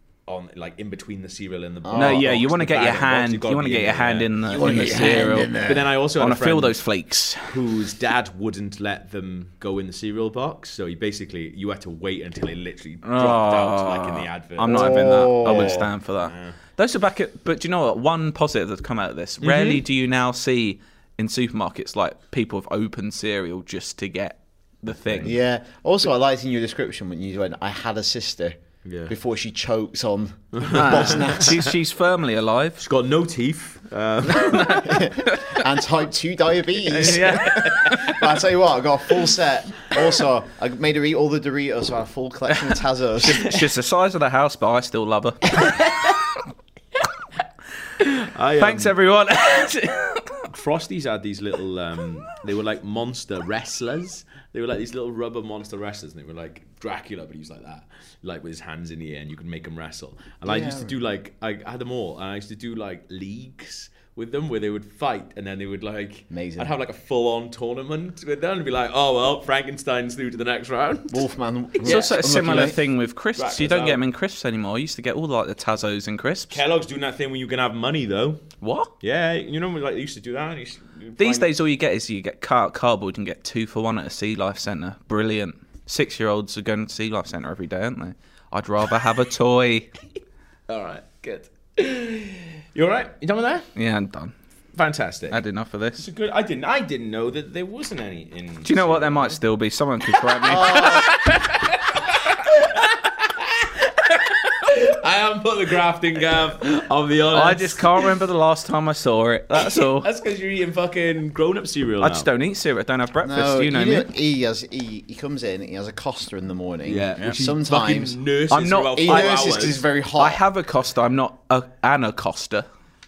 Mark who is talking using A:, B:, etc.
A: on like in between the cereal and the box.
B: no, yeah,
A: box,
B: you want
A: the
B: to
A: bag
B: get
A: and
B: your
A: the box,
B: hand,
A: you've
B: you
A: gotta
B: want to
A: be
B: get
A: in
B: your
A: it,
B: hand
A: yeah.
B: in the, in the cereal.
A: But then I also
B: I
A: had
B: want
A: a
B: to feel
A: friend
B: those flakes.
A: whose dad wouldn't let them go in the cereal box, so he basically you had to wait until it literally dropped out like in the advert.
B: Ah, I'm not having that. I
A: Oh.
B: wouldn't stand for that. Those are back at. But do you know what? One positive that's come out of this.
A: Mm-hmm.
B: Rarely do you now see in supermarkets like people have opened cereal just to get the thing.
C: Yeah. Also, I liked in your description when you went, I had a sister
A: Yeah.
C: before she chokes on Boss Nass
B: She's, she's firmly alive.
A: She's got no teeth.
C: and type 2 diabetes.
B: Yeah.
C: But I tell you what, I got a full set. Also, I made her eat all the Doritos, so I had a full collection of Tazos.
B: she's the size of the house, but I still love her.
A: I, um,
B: Thanks, everyone.
A: Frosties had these little, um, they were like monster wrestlers. They were like these little rubber monster wrestlers, and they were like Dracula, but he was like that, like with his hands in the air, and you could make him wrestle. And I used to do like, I had them all, and I used to do like leagues with them where they would fight, and then they would like,
C: Amazing.
A: I'd have like a full-on tournament with them, and be like, oh well, Frankenstein's through to the next round.
C: Wolfman.
B: It's also a
C: Unlucky
B: similar
C: mate.
B: thing with crisps.
A: Right,
B: you don't
A: so- um,
B: get them in crisps anymore. I used to get all like the Tazos and crisps.
A: Kellogg's doing that thing where you can have money though.
B: what?
A: Yeah, you know, like they used to do that. you used to
B: These
A: find-
B: days, all you get is you get car- cardboard and get two for one at a Sea Life Centre. Brilliant. Six year olds are going to Sea Life Centre every day, aren't they? I'd rather have a toy.
A: All right, good. You all right? You done with that?
B: Yeah, I'm done.
A: Fantastic.
B: Had enough of this.
A: It's a good. I didn't. I didn't know that there wasn't any. In
B: Do you know what? There might still be.
A: Oh,
B: Someone could correct me.
A: I haven't put the grafting gaff. I'll be honest.
B: I just can't remember the last time I saw it. That's all.
A: That's because you're eating fucking grown-up cereal.
B: I
A: now.
B: just don't eat cereal. I don't have breakfast.
C: No,
B: you know
C: do
B: me.
C: it- He has he, he comes in. He has a Costa in the morning.
A: Yeah, which he
C: sometimes
A: Fucking nurses
B: I'm not-
A: for about
C: he
A: four
C: nurses
A: hours.
C: because he's very hot.
B: I have a Costa. I'm not a, an Acosta.